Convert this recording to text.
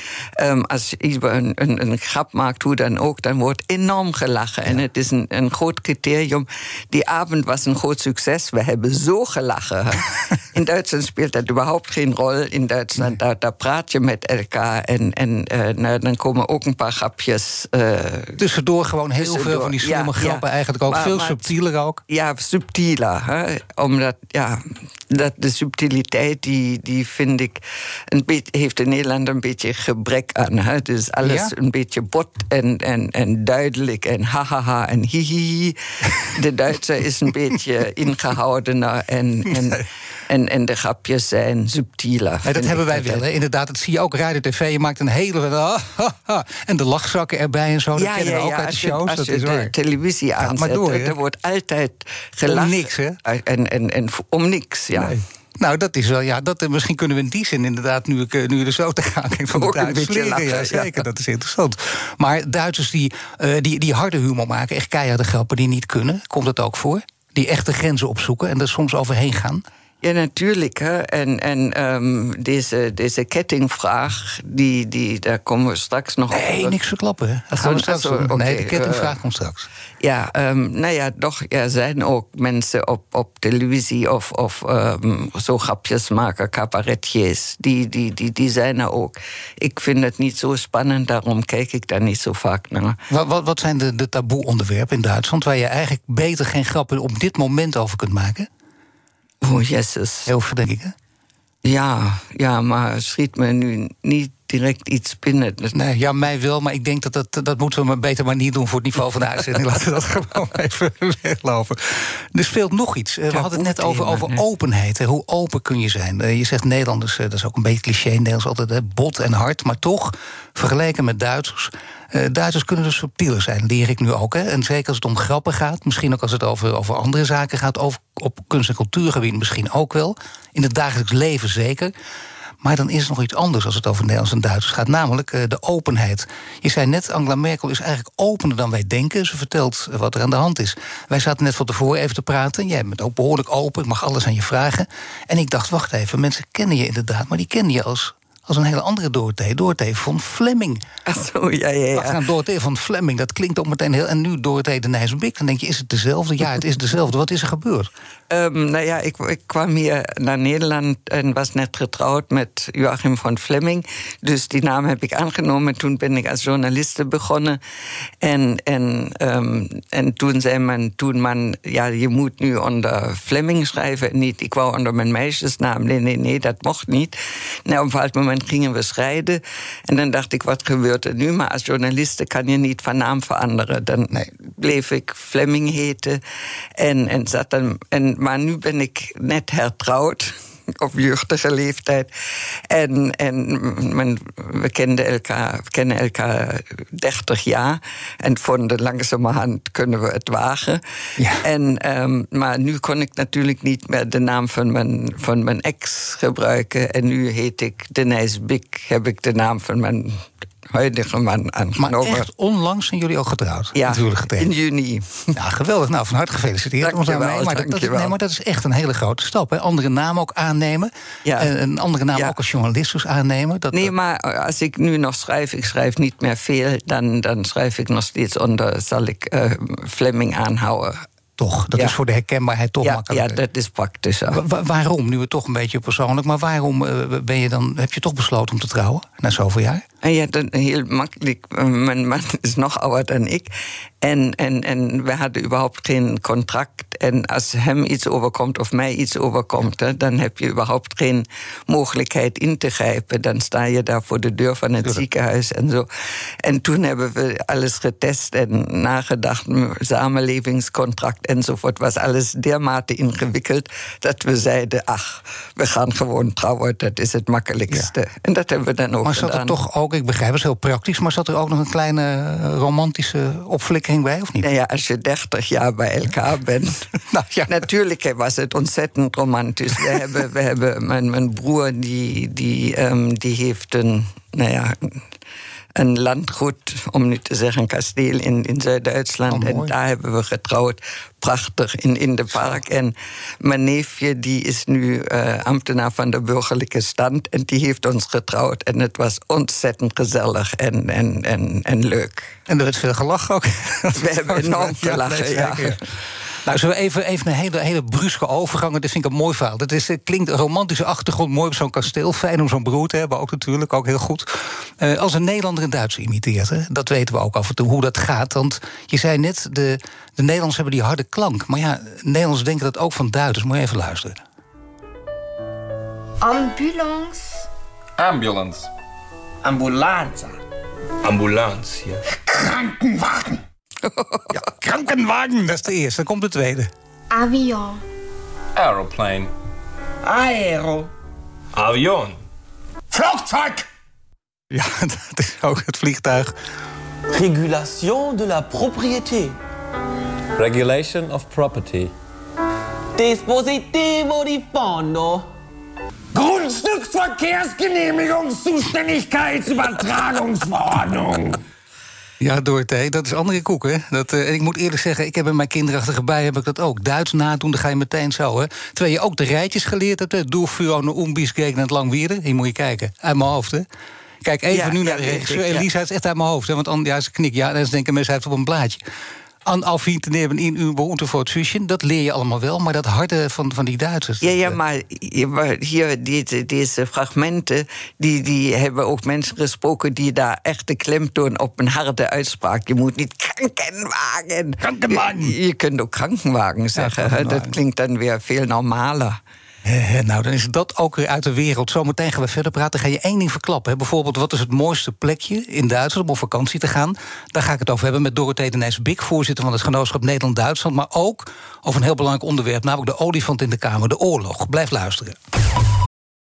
ehm, als iemand een, grap maakt, hoe dan ook, dan wordt enorm gelachen. En het is een, een groot criterium. Die avond was een groot succes. We hebben zo gelachen. hè. In Duitsland speelt dat überhaupt geen rol. In Duitsland, daar, daar praat je met elkaar. En, en eh, nou, dan komen ook een paar grapjes. eh, Tussendoor gewoon heel veel van die slimme ja, grappen, ja. eigenlijk ook Maar- veel maar- subtieler ook. ja, subtieler. Hè? Omdat, ja, dat de subtiliteit, die, die vind ik, een beetje, heeft in Nederland een beetje gebrek aan. Hè? Dus alles Ja? een beetje bot en, en, en duidelijk en hahaha en hihihi. De Duitser is een beetje ingehoudener en, en, en, en de grapjes zijn subtieler. Vind dat hebben wij wel. Hè. Inderdaad, dat zie je ook radio tv. Je maakt een hele. en de lachzakken erbij en zo. Dat kennen we ook uit de shows. Dat is waar. televisie maar aanzet, door, er wordt altijd gelachen. niks, hè? En, en, en om niks, ja. Nee. Nou, dat is wel, ja, dat, eh, misschien kunnen we in die zin inderdaad, nu, ik, eh, nu er zo te gaan kijkt van de Duitsers beetje leren. Ja, lachen, ja. zeker, dat is interessant. Maar Duitsers die, eh, die, die harde humor maken, echt keiharde grappen die niet kunnen, komt dat ook voor? Die echte grenzen opzoeken en er soms overheen gaan? Ja, natuurlijk. Hè. En, en ehm, deze, deze kettingvraag, die, die, daar komen we straks nog op. Nee, niks verklappen. Hè? Dat gaan we straks. Nee, de kettingvraag eh, komt straks. Ja, ehm, nou ja, toch, er zijn ook mensen op, op televisie of, of ehm, zo grapjes maken, cabaretiers. Die, die, die, die zijn er ook. Ik vind het niet zo spannend, daarom kijk ik daar niet zo vaak naar. Wat, wat, wat zijn de, de taboe-onderwerpen in Duitsland waar je eigenlijk beter geen grappen op dit moment over kunt maken? Oh, jezus. Heel veel? Ja, ja, maar schiet me nu niet direct iets binnen. Dus- Nee, ja, mij wel, maar ik denk dat dat, dat moeten we maar beter maar niet doen voor het niveau van de uitzending. Laten we dat gewoon even weglopen. Er speelt nog iets. Eh, We hadden het net over, over nee. openheid. Hoe open kun je zijn? Eh, Je zegt Nederlanders, eh, dat is ook een beetje cliché. Nederlands altijd hè, bot en hard, maar toch vergeleken met Duitsers. Duitsers kunnen dus subtieler zijn, leer ik nu ook. Hè. En zeker als het om grappen gaat, misschien ook als het over, over andere zaken gaat, over, op kunst- en cultuurgebied misschien ook wel. In het dagelijks leven zeker. Maar dan is er nog iets anders als het over Nederlands en Duitsers gaat, namelijk eh, de openheid. Je zei net, Angela Merkel is eigenlijk opener dan wij denken. Ze vertelt wat er aan de hand is. Wij zaten net van tevoren even te praten. Jij bent ook behoorlijk open, ik mag alles aan je vragen. En ik dacht, wacht even, mensen kennen je inderdaad, maar die kennen je als, als een hele andere Dorothee. Dorothee van Fleming. Ach zo, ja, ja, ja. nou, Dorothee van Fleming, dat klinkt ook meteen heel... En nu Dorothee de Nijsbeek, dan denk je, is het dezelfde? Ja, het is dezelfde. Wat is er gebeurd? Ehm, nou ja, ik, ik kwam hier naar Nederland en was net getrouwd met Joachim van Fleming. Dus die naam heb ik aangenomen. Toen ben ik als journaliste begonnen. En, en, ehm, en toen zei men, toen man, ja, je moet nu onder Fleming schrijven. en Niet, ik wou onder mijn meisjesnaam. Nee, nee, nee, dat mocht niet. Nou, op een bepaald moment gingen we scheiden. En dan dacht ik, wat gebeurt er nu? Maar als journaliste kan je niet van naam veranderen. Dan Nee. bleef ik Fleming heten. En, en zat dan, en, maar nu ben ik net hertrouwd. Op jeugdige leeftijd. En, en men, we kenden elkaar, we kennen elkaar 30 jaar. En vonden langzamerhand kunnen we het wagen. Ja. En, ehm, maar nu kon ik natuurlijk niet meer de naam van mijn, van mijn ex gebruiken. En nu heet ik Denise Bik. Heb ik de naam van mijn huidige man Maar aangenomen. echt onlangs zijn jullie ook getrouwd. ja, Natuurlijk getekend. in juni. Ja, geweldig. Nou, van harte gefeliciteerd. Wel, maar, dat, nee, maar dat is echt een hele grote stap. Hè? Andere naam ook aannemen. Ja. En een andere naam Ja. ook als journalist dus aannemen. Dat, Nee, maar als ik nu nog schrijf, ik schrijf niet meer veel, dan, dan schrijf ik nog steeds onder, zal ik eh, Fleming aanhouden. toch, dat ja. is voor de herkenbaarheid toch Ja, ja, dat is praktisch. Wa- wa- waarom? Nu het toch een beetje persoonlijk. Maar waarom eh, ben je dan, heb je toch besloten om te trouwen? Na zoveel jaar? Ja, heel makkelijk. Mijn man is nog ouder dan ik. En, en, en we hadden überhaupt geen contract. En als hem iets overkomt of mij iets overkomt, hè, dan heb je überhaupt geen mogelijkheid in te grijpen. Dan sta je daar voor de deur van het ziekenhuis en zo. En toen hebben we alles getest en nagedacht, samenlevingscontract enzovoort. Was alles dermate ingewikkeld dat we zeiden: ach, we gaan gewoon trouwen, dat is het makkelijkste. En dat hebben we dan ook maar zat gedaan. er toch ook, ik begrijp het is heel praktisch, maar zat er ook nog een kleine eh, romantische opflikkering bij, of niet? Nou ja, als je 30 jaar bij elkaar bent. Nou ja. Natuurlijk was het ontzettend romantisch. We hebben, we hebben mijn, mijn broer, die, die, ehm, die heeft een, nou ja, een landgoed, om niet te zeggen een kasteel in, in Zuid-Duitsland. Oh, en daar hebben we getrouwd. Prachtig in, in de park. En mijn neefje die is nu eh, ambtenaar van de burgerlijke stand. En die heeft ons getrouwd. En het was ontzettend gezellig en, en, en, en leuk. En er werd veel gelachen ook. We hebben enorm gelachen, ja. Nou, zullen we even, even een hele, hele bruske overgang. Dat vind ik een mooi verhaal. Dat is, eh, klinkt een romantische achtergrond, mooi op zo'n kasteel. Fijn om zo'n broer te hebben, ook natuurlijk, ook heel goed. Eh, als een Nederlander een Duits imiteert, hè, dat weten we ook af en toe hoe dat gaat. Want je zei net, de, de Nederlanders hebben die harde klank. Maar ja, Nederlanders denken dat ook van Duitsers. Moet je even luisteren. Ambulance. Ambulance. Ambulanza. Ambulance, ja. Krankenwagen. Ja, krankenwagen, dat is de eerste. Dan komt de tweede. Avion. Aeroplane. Aero. Avion. Flugzeug. Ja, dat is ook het vliegtuig. Régulation de la propriété. Regulation of property. Dispositivo di fondo. Grundstücksverkehrsgenehmigungszuständigkeitsübertragungsverordnung. Ja, Dorothee, dat is andere koek, hè? Dat, eh, en ik moet eerlijk zeggen, ik heb in mijn kinderachtige bij heb ik dat ook. Duits nadoen, dan ga je meteen zo, hè? Terwijl je ook de rijtjes geleerd hebt, hè? Umbies gegen het Langwierde. Hier moet je kijken, uit mijn hoofd, hè? Kijk even Ja, nu naar de regisseur. Elisa, het is echt uit mijn hoofd, hè? Want anders, ja, ze knikt, ja, dan denken mensen, hij heeft op een blaadje. An te nemen in uw behoefte voor het zusje, dat leer je allemaal wel. Maar dat harde van, van die Duitsers. Ja, ja, eh, maar hier- deze, deze fragmenten, die, die hebben ook mensen gesproken die daar echt de klemtoon op een harde uitspraak. Je moet niet krankenwagen. Krankenwagen. Je, je kunt ook krankenwagen zeggen. krankenwagen. Dat klinkt dan weer veel normaler. Nou, dan is dat ook weer uit de wereld. Zometeen gaan we verder praten. Ga je één ding verklappen. Bijvoorbeeld, wat is het mooiste plekje in Duitsland om op vakantie te gaan? Daar ga ik het over hebben met Dorothee de Nijs-Bik, voorzitter van het Genootschap Nederland-Duitsland. Maar ook over een heel belangrijk onderwerp, namelijk de olifant in de Kamer, de oorlog. Blijf luisteren.